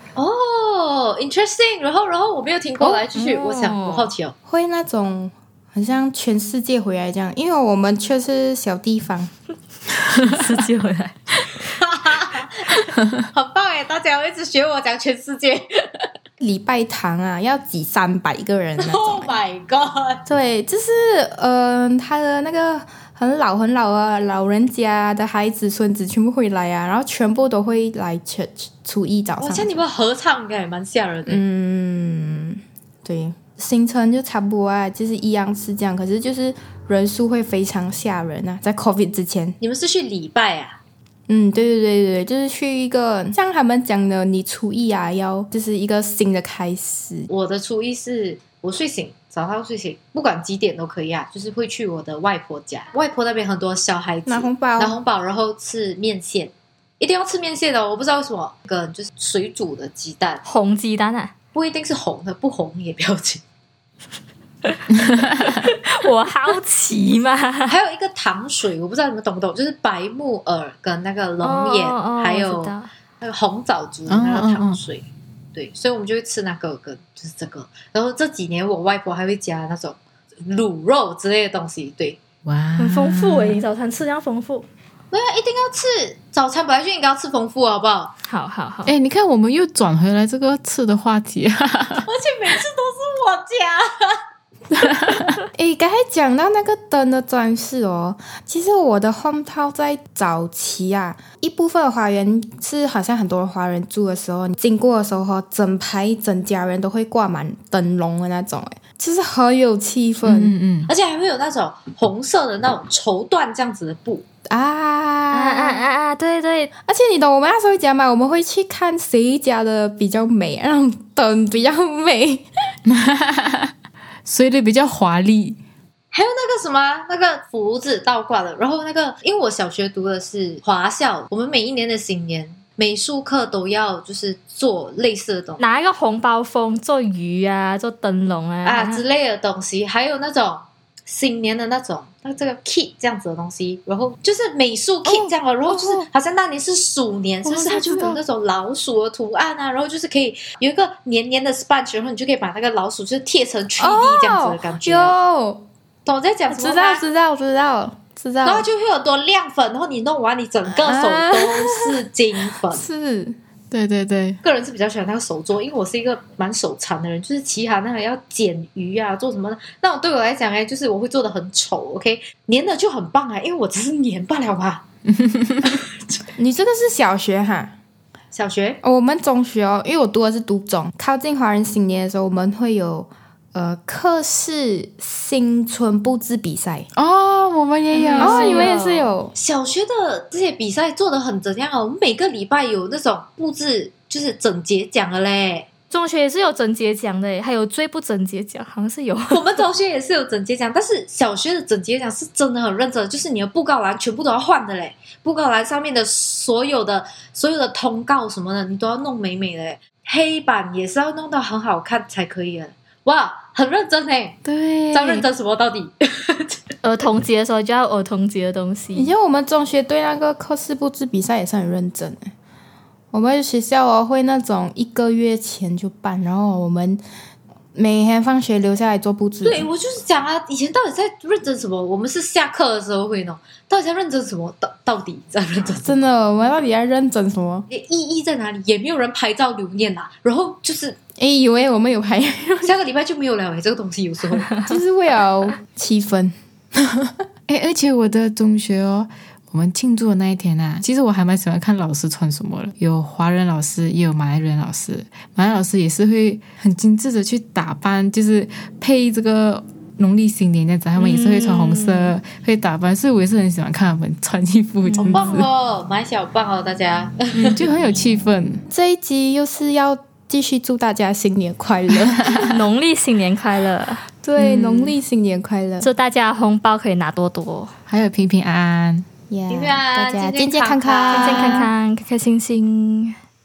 哦、i n t e r e s t i n g 然后，然后我没有听过，哦来继续，哦我想我好奇哦。会那种很像全世界回来这样，因为我们却是小地方，世界回 来。 很棒哎！大家要一直学我讲全世界。礼拜堂啊要挤三百个人 那种。 Oh my god！对，就是嗯、呃他的那个很老很老啊，老人家的孩子孙子全部会来啊，然后全部都会来 church 初一早我上像。你们合唱应该也蛮吓人的。嗯，对，行程就差不多啊，就是一样是这样，可是就是人数会非常吓人啊，在 COVID 之前。你们是去礼拜啊？嗯，对对对对，就是去一个像他们讲的，你初一啊，要就是一个新的开始。我的初一是我睡醒，早上睡醒，不管几点都可以啊，就是会去我的外婆家。外婆那边很多小孩子，拿红包拿，红包，然后吃面线，一定要吃面线的哦。我不知道为什么，个就是水煮的鸡蛋，红鸡蛋啊，不一定是红的，不红也不要紧。 我好奇 嘛。还有一个糖水，我不知道你们懂不懂，就是白木耳跟那个龙眼，哦哦还我有知道还有红枣族的那嗯嗯个嗯糖水。对，所以我们就会吃那个跟就是这个。然后这几年我外婆还会加那种卤肉之类的东西。对，哇，很丰富诶、你早餐吃这样丰富。没有一定要吃早餐，本来就应该要吃丰富，好不好？好好好，哎、你看，我们又转回来这个吃的话题，啊而且每次都是我加。诶，刚才讲到那个灯的装饰哦，其实我的 home town 在早期啊，一部分华人是好像很多华人住的时候，你经过的时候哦，整排整家人都会挂满灯笼的那种，诶，就是很有气氛、嗯嗯，而且还会有那种红色的那种绸缎这样子的布，啊啊啊！啊啊！对对，而且你懂我们那时候讲嘛，我们会去看谁家的比较美，那种灯比较美。所以的比较华丽，还有那个什么那个福字倒挂的。然后那个，因为我小学读的是华校，我们每一年的新年美术课都要就是做类似的东西。拿一个红包封做鱼啊，做灯笼啊啊之类的东西，还有那种新年的那种，那这个 kit 这样子的东西，然后就是美术 kit 这样的，然后就是好像那年是鼠年，是不是？好像它就会知道有那种老鼠的图案啊，然后就是可以有一个黏黏的 sponge，然后你就可以把那个老鼠就是贴成 3D 这样子的感觉，哦有，懂我在讲什知么道吗？知道知道知然后道，就会有多亮粉，然后你弄完，你整个手啊都是金粉。 是对对对，个人是比较喜欢那个手作，因为我是一个蛮手残的人，就是其他那个要剪鱼啊，做什么的，那种对我来讲哎，就是我会做的很丑，OK，粘的就很棒啊，因为我只是粘罢了嘛。你这个是小学哈。小学我们中学哦，因为我读的是读中，靠近华人新年的时候，我们会有呃课室新春布置比赛。哦，我们也有，哦，是你们也有是有小学的这些比哦赛做的很怎样啊？我们每个礼拜有那种布置，就是整节奖的嘞。中学也是有整洁奖的耶，还有最不整洁奖，好像是有。 我们中学也是有整洁奖，但是小学的整洁奖是真的很认真，就是你的布告栏全部都要换的嘞，布告栏上面的所有的所有的通告什么的，你都要弄美美的嘞，黑板也是要弄到很好看才可以的。哇，很认真哎，对，张认真什么到底？ 儿童节的时候就要儿童节的东以西，前我们中学对那个课室布置比赛也是很认真的。我们学校哦会那种一个月前就办，然后我们每天放学留下来做布置。对， 我就是讲啊，以前到底在认真什么？我们是下课的时候会弄，到底在认真什么？到到底在认真什么？真的，我们到底在认真什么？意义在哪里？也没有人拍照留念啦、然后就是诶，以为我们有排， 下个礼拜就没有了、欸、这个东西有时候就是为了气氛。哎，而且我的中学哦，我们庆祝的那一天啊，其实我还蛮喜欢看老师穿什么的，有华人老师，也有马来人老师。马来老师也是会很精致的去打扮，就是配这个农历新年这样子，他们也是会穿红色，嗯会打扮，所以我也是很喜欢看他们穿衣服这样棒子，哦，买小棒哦，大家嗯就很有气氛。这一集又是要继续祝大家新年快 乐，农历新年快乐，对，农历新年快乐，祝大家红包可以拿多多，还有平平安安， Yeah，平平大安家健健健健啊康康康康，健健康康，开开心心，